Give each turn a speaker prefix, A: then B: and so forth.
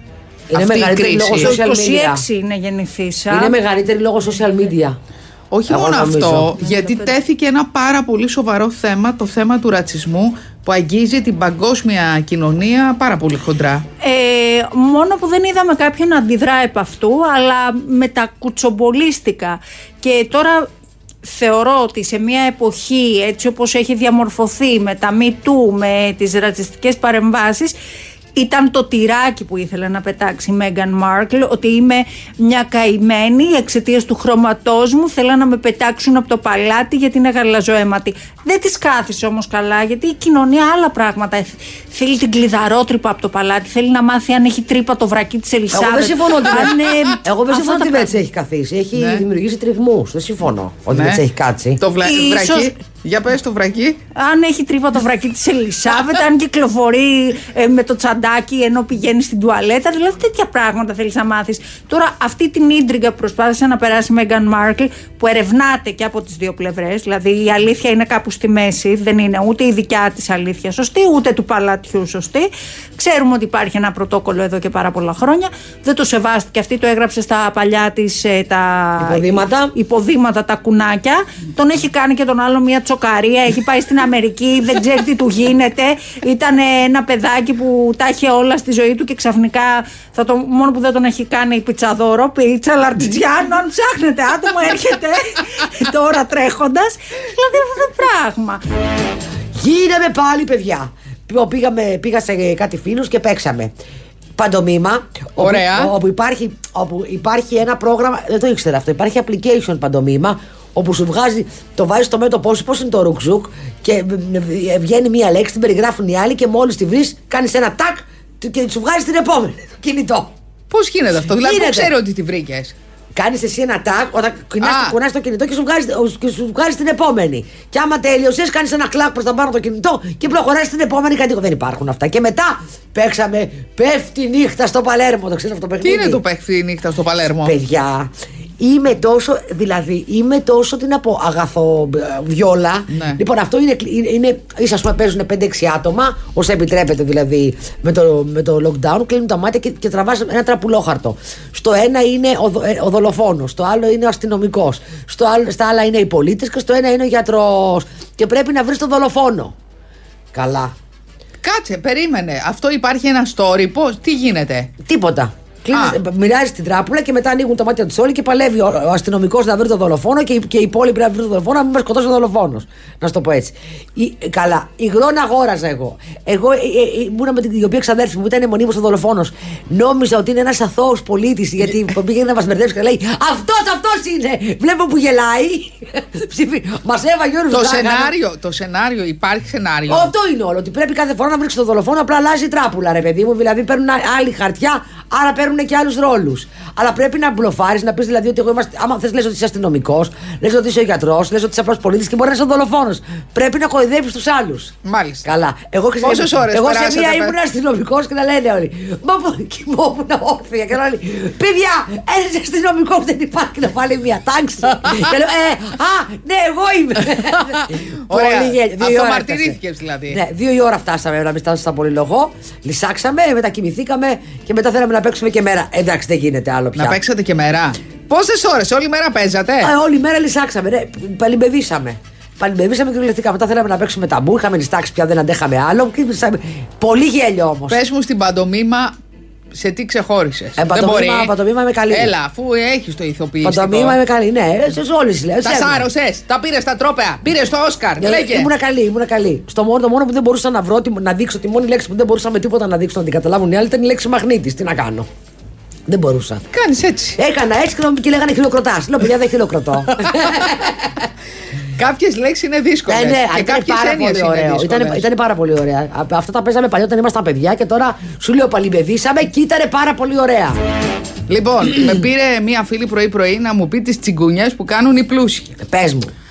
A: Είναι
B: Αυτή η
A: μεγαλύτερη
B: κρίση.
A: λόγω
C: Το
A: social media.
C: 26 είναι γεννηθήσα.
A: Είναι μεγαλύτερη λόγω social media.
B: Όχι
A: Εγώ
B: μόνο
A: νομίζω.
B: αυτό, γιατί τέθηκε ένα πάρα πολύ σοβαρό θέμα, το θέμα του ρατσισμού που αγγίζει την παγκόσμια κοινωνία πάρα πολύ χοντρά.
C: Ε, μόνο που δεν είδαμε κάποιον να αντιδρά επ' αυτού, αλλά με τα κουτσομπολίστικα. Και τώρα θεωρώ ότι σε μια εποχή έτσι όπως έχει διαμορφωθεί με τα Me Too, με τις ρατσιστικές παρεμβάσεις, ήταν το τυράκι που ήθελε να πετάξει η Μέγαν Μάρκλ, ότι είμαι μια καημένη εξαιτία του χρώματός μου, θέλα να με πετάξουν από το παλάτι γιατί είναι γαλαζοαίματη. Δεν τη κάθισε όμως καλά, γιατί η κοινωνία άλλα πράγματα θ- θέλει την κλειδαρότρυπα από το παλάτι, θέλει να μάθει αν έχει τρύπα το βρακί της Ελισάβετ.
A: Εγώ δεν συμφωνώ ότι,
C: αν, ε,
A: Εγώ δεν
C: αυτά
A: συμφωνώ
C: τα
A: ότι
C: πράγματα.
A: Βέτσι έχει καθίσει. Έχει
B: Ναι.
A: δημιουργήσει τριχμού. Δεν συμφωνώ ότι
B: Ναι.
A: Βέτσι έχει κάτσει.
B: Το βλα...
C: Ίσως-
B: βρακί, για πες το βρακί.
C: Αν έχει τρύπα το βρακί τη Ελισάβετ, αν κυκλοφορεί ε, με το τσαντάκι ενώ πηγαίνει στην τουαλέτα. Δηλαδή τέτοια πράγματα θέλει να μάθει. Τώρα, αυτή την ίντριγκα που προσπάθησε να περάσει η Μέγαν Μάρκλ, που ερευνάται και από τι δύο πλευρέ, δηλαδή η αλήθεια είναι κάπου στη μέση, δεν είναι ούτε η δικιά τη αλήθεια σωστή, ούτε του παλατιού σωστή. Ξέρουμε ότι υπάρχει ένα πρωτόκολλο εδώ και πάρα πολλά χρόνια. Δεν το σεβάστηκε αυτή, το έγραψε στα παλιά τη τα
A: Υποδήματα.
C: υποδήματα τα κουνάκια. Τον έχει κάνει και τον άλλο μια τσοκαρία. Έχει πάει στην Αμερική, δεν ξέρει τι του γίνεται. Ήταν ένα παιδάκι που τα είχε όλα στη ζωή του και ξαφνικά θα το, μόνο που δεν τον έχει κάνει πιτσαδόρο, πίτσα, λαρτιτζιάνο. Αν ψάχνετε άτομο, έρχεται τώρα τρέχοντα. Δηλαδή αυτό το πράγμα.
A: Γίναμε πάλι παιδιά. Π- Πήγαμε, πήγα σε κάτι φίλους και παίξαμε. Παντομήμα. όπου-
B: Ωραία.
A: Όπου, υπάρχει, όπου υπάρχει ένα πρόγραμμα. Δεν το ήξερα αυτό. Υπάρχει application παντομήμα. Όπου σου βγάζει, το βάζει στο μέτωπό σου, πώ είναι το ρουκζουκ, και μ, μ, βγαίνει μία λέξη, την περιγράφουν οι άλλοι και μόλι τη βρει, κάνει ένα τάκ και σου βγάζει την επόμενη. Το κινητό.
B: Πώ γίνεται αυτό, δηλαδή πού
A: Γίνεται.
B: ξέρω ότι τη βρήκε.
A: Κάνει εσύ ένα τάκ όταν
B: Α.
A: κουνά το κινητό και σου βγάζει, και σου βγάζει την επόμενη. Και άμα τελειωσέ, κάνει ένα κλακ προ τα πάνω το κινητό και προχωρά στην επόμενη κατηγορία. Δεν υπάρχουν αυτά. Και μετά παίξαμε Πέφτει νύχτα στο Παλέρμο. Το ξέρω αυτό το
B: Τι
A: παιχνίδι.
B: είναι το παίχτη νύχτα στο Παλέρμο.
A: Παιδιά, είμαι τόσο, δηλαδή, είμαι τόσο, τι να πω, αγαθό ε, βιόλα.
B: Ναι.
A: Λοιπόν, αυτό είναι, είναι, είναι ίσα, ας πούμε, παίζουν 5-6 άτομα, όσο επιτρέπεται δηλαδή με το, με το lockdown, κλείνουν τα μάτια και, και τραβάς ένα τραπουλόχαρτο. Στο ένα είναι ο, δο- ε, ο δολοφόνος, στο άλλο είναι ο αστυνομικός, στο άλλο, στα άλλα είναι οι πολίτες και στο ένα είναι ο γιατρός. Και πρέπει να βρεις τον δολοφόνο. Καλά.
B: Κάτσε, περίμενε. Αυτό υπάρχει ένα story. Πώ, τι γίνεται.
A: Τίποτα. Κλείνεις-
B: Α.
A: Μοιράζει την τράπουλα και μετά ανοίγουν τα μάτια του όλοι και παλεύει ο, ο αστυνομικό να βρει τον δολοφόνο και, οι- και οι υπόλοιποι να βρουν τον δολοφόνο να μην με σκοτώσει ο δολοφόνο. Να σου το πω έτσι. Η, καλά, υγρόν αγόραζα εγώ. Εγώ ε, ε, ε, ήμουνα με την η οποία ξαδέρφη μου που ήταν μονίμω ο δολοφόνο. Νόμιζα ότι είναι ένα αθώο πολίτη
B: Ε.
A: γιατί πήγαινε να μα μπερδέψει και λέει Αυτό αυτό είναι! Βλέπω που γελάει. μα έβαγε όλου
B: Το σενάριο, το σενάριο, υπάρχει σενάριο.
A: αυτό είναι όλο. Ότι πρέπει κάθε φορά να βρίσκει τον δολοφόνο, απλά αλλάζει η τράπουλα, ρε παιδί μου. Δηλαδή παίρνουν άλλη χαρτιά, άρα παίρνουν και άλλου ρόλου. Αλλά πρέπει να μπλοφάρει, να πει δηλαδή ότι εγώ είμαστε. Άμα θε, λε ότι είσαι αστυνομικό, λε ότι είσαι ο γιατρό, λε ότι είσαι απλό πολίτη και μπορεί να είσαι ο δολοφόνο. Πρέπει να κοροϊδεύει του άλλου.
B: Μάλιστα.
A: Καλά. Εγώ, ξέρω-
B: Πόσες ώρες
A: εγώ σε
B: περάσατε,
A: μία
B: παι-
A: ήμουν αστυνομικό και να λένε όλοι. Μα που κοιμόμουν όρθια και να λένε Παιδιά, ένα αστυνομικό δεν υπάρχει να βάλει μία τάξη. και λέω Ε, α, ναι, εγώ είμαι.
B: Ωραία.
A: Πολύ γέλιο. Δύο η ώρα έφτασε.
B: Αυτομαρτυρήθηκες δηλαδή.
A: Ναι, δύο η ώρα φτάσαμε να μην φτάσουμε στα πολυλογό. Λυσάξαμε, μετακοιμηθήκαμε και μετά θέλαμε να παίξουμε και μέρα. Ε, Εντάξει, δεν γίνεται άλλο πια.
B: Να παίξατε και μερά. Πόσε ώρε, όλη μέρα παίζατε.
A: Α, όλη μέρα λυσάξαμε, ναι. Παλιμπεβήσαμε. Παλιμπεβήσαμε και λεφτικά. Μετά θέλαμε να παίξουμε ταμπού. Είχαμε ληστάξει πια, δεν αντέχαμε άλλο. Και λυσάμε. Πολύ γέλιο όμω.
B: Πε μου στην παντομήμα σε τι ξεχώρισε.
A: Ε, παντομήμα- παντομήμα είμαι καλή.
B: Έλα, αφού έχει το ηθοποιητικό.
A: Παντομήμα είμαι καλή. Ναι, σε όλε λέω.
B: Τα
A: σε έβγαλε.
B: σάρωσε, τα πήρε στα τρόπεα, πήρε το Όσκαρ.
A: Ε,
B: Λέγε.
A: Ήμουνα καλή, ήμουνα καλή. Στο μόνο, το μόνο που δεν μπορούσα να βρω, τη- να δείξω, τη μόνη λέξη που δεν μπορούσα με τίποτα να δείξω να την καταλάβουν οι άλλοι ήταν η λέξη μαγνήτη. Τι να κάνω. Δεν μπορούσα.
B: Κάνει έτσι.
A: Έκανα έτσι και να μου- και λέγανε χιλοκροτά. Λέω παιδιά δεν χιλοκροτώ.
B: Κάποιε λέξει είναι δύσκολε.
A: Ε, ναι,
B: και
A: ήταν
B: κάποιε
A: πάρα
B: έννοιε
A: πολύ ωραίο.
B: είναι
A: Ήταν,
B: δύσκολες.
A: ήταν πάρα πολύ ωραία. Α- Αυτά τα παίζαμε παλιά όταν ήμασταν παιδιά και τώρα σου λέω παλιμπεδίσαμε και ήταν πάρα πολύ ωραία.
B: Λοιπόν, με πήρε μία φίλη πρωί-πρωί να μου πει τι τσιγκουνιέ που κάνουν οι πλούσιοι.
A: Πε μου.